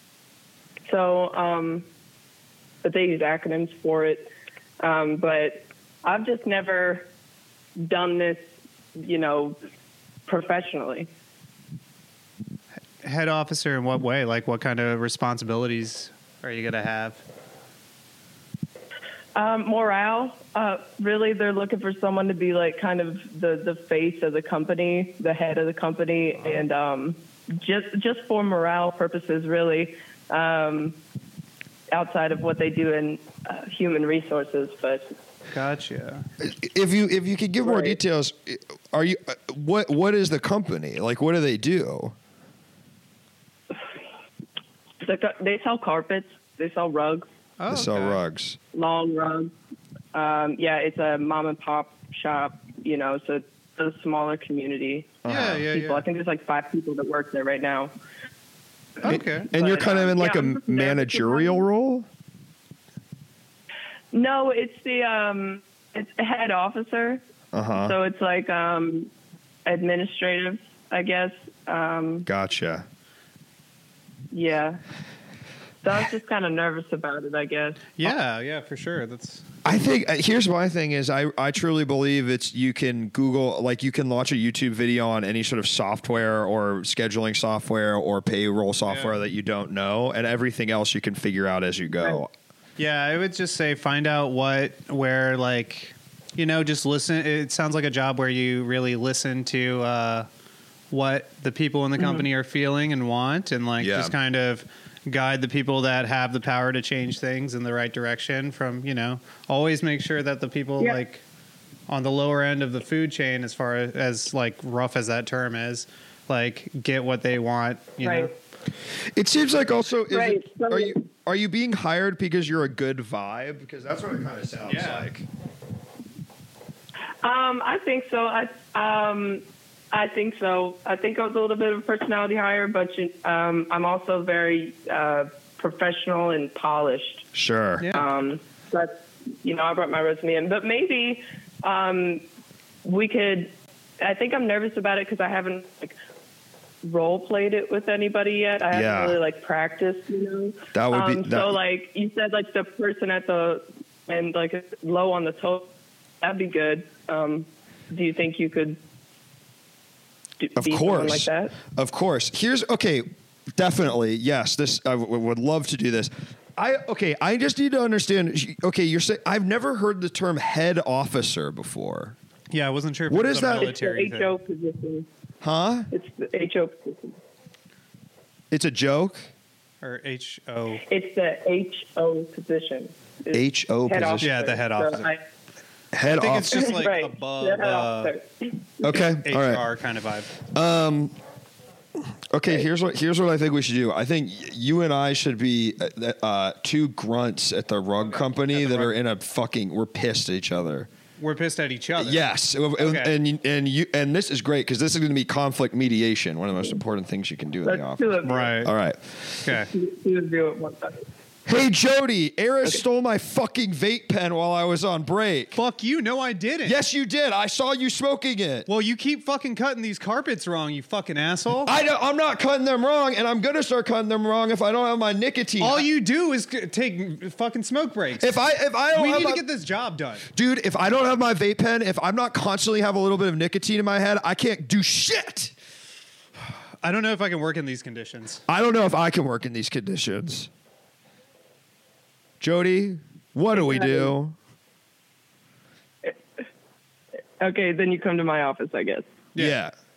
So, um, but they use acronyms for it. Um, but I've just never done this, you know, professionally. Head officer in what way? Like, what kind of responsibilities are you going to have? Um, morale, uh, really, they're looking for someone to be like kind of the, the face of the company, the head of the company, Uh-huh. and um, just just for morale purposes, really. Um, outside of what they do in uh, human resources, but Gotcha. If you if you could give more Right. details, are you uh, what what is the company like? What do they do? the, co- they sell carpets, they sell rugs, Oh, they sell okay. rugs. long rugs. Um, yeah, it's a mom and pop shop, you know, so it's a smaller community. Uh-huh. Yeah, yeah, people. I yeah. think there's like five people that work there right now. Okay. And you're But, kind of um, in like yeah, I'm a just there. managerial role. No, it's the um, it's the head officer. Uh huh. So it's like um, administrative, I guess. Um, Gotcha. yeah. So I was just kind of nervous about it, I guess. Yeah, yeah, for sure. That's I think uh, here's my thing is I, I truly believe it's you can Google like you can launch a YouTube video on any sort of software or scheduling software or payroll software Yeah. that you don't know and everything else you can figure out as you go. Yeah, I would just say find out what, where, like, you know, just listen. It sounds like a job where you really listen to uh, what the people in the company are feeling and want, and like Yeah. just kind of guide the people that have the power to change things in the right direction. From you know, always make sure that the people Yeah. like on the lower end of the food chain, as far as, like rough as that term is, like get what they want. You know, Right. It seems like also is Right, it- so- are you are you being hired because you're a good vibe because that's what it kind of sounds Yeah. like. Um, I think so. I um, I think so. I think I was a little bit of a personality hire, but you, um, I'm also very uh, professional and polished. Sure. Yeah. Um, but you know, I brought my resume in, but maybe um, we could. I think I'm nervous about it because I haven't like role played it with anybody yet. I haven't Yeah. really like practiced, you know. That would be- um, that- so. Like you said, like the person at the and like low on the toe, that'd be good. Um, do you think you could? Do, Of be someone course. like that. Of course. Here's okay. Definitely yes. This I w- would love to do this. I okay. I just need to understand. Okay, you're saying I've never heard the term head officer before, yeah, I wasn't sure. If What it was is a that? It's Military the thing. HO position. huh? It's the HO position. It's a joke. or H O. It's the HO position. It's HO head position. officer. Yeah, the head So officer. I- Head I think it's officer. just like right. above the head uh, officer. Okay. HR All right. kind of vibe. Okay, here's what here's what I think we should do. I think y- you and I should be uh, th- uh, two grunts at the rug company At the that are rug- in a fucking. We're pissed at each other. We're pissed at each other. Yes, Okay. and, and and you and this is great because this is going to be conflict mediation, one of the most important things you can do in the Let's office. do it. Right. All right. Okay. Let's do it one time. Hey Jody, Eric stole my fucking vape pen while I was on break. Fuck you. No, I didn't. Yes, you did. I saw you smoking it. Well, you keep fucking cutting these carpets wrong, you fucking asshole. I know I'm not cutting them wrong, and I'm gonna start cutting them wrong if I don't have my nicotine. All you do is c- take fucking smoke breaks. if I if I don't we have need my, to get this job done. dude, if I don't have my vape pen, if I'm not constantly have a little bit of nicotine in my head, I can't do shit. I don't know if I can work in these conditions. I don't know if I can work in these conditions. Jody, what do we do? Okay, then you come to my office, I guess. Yeah.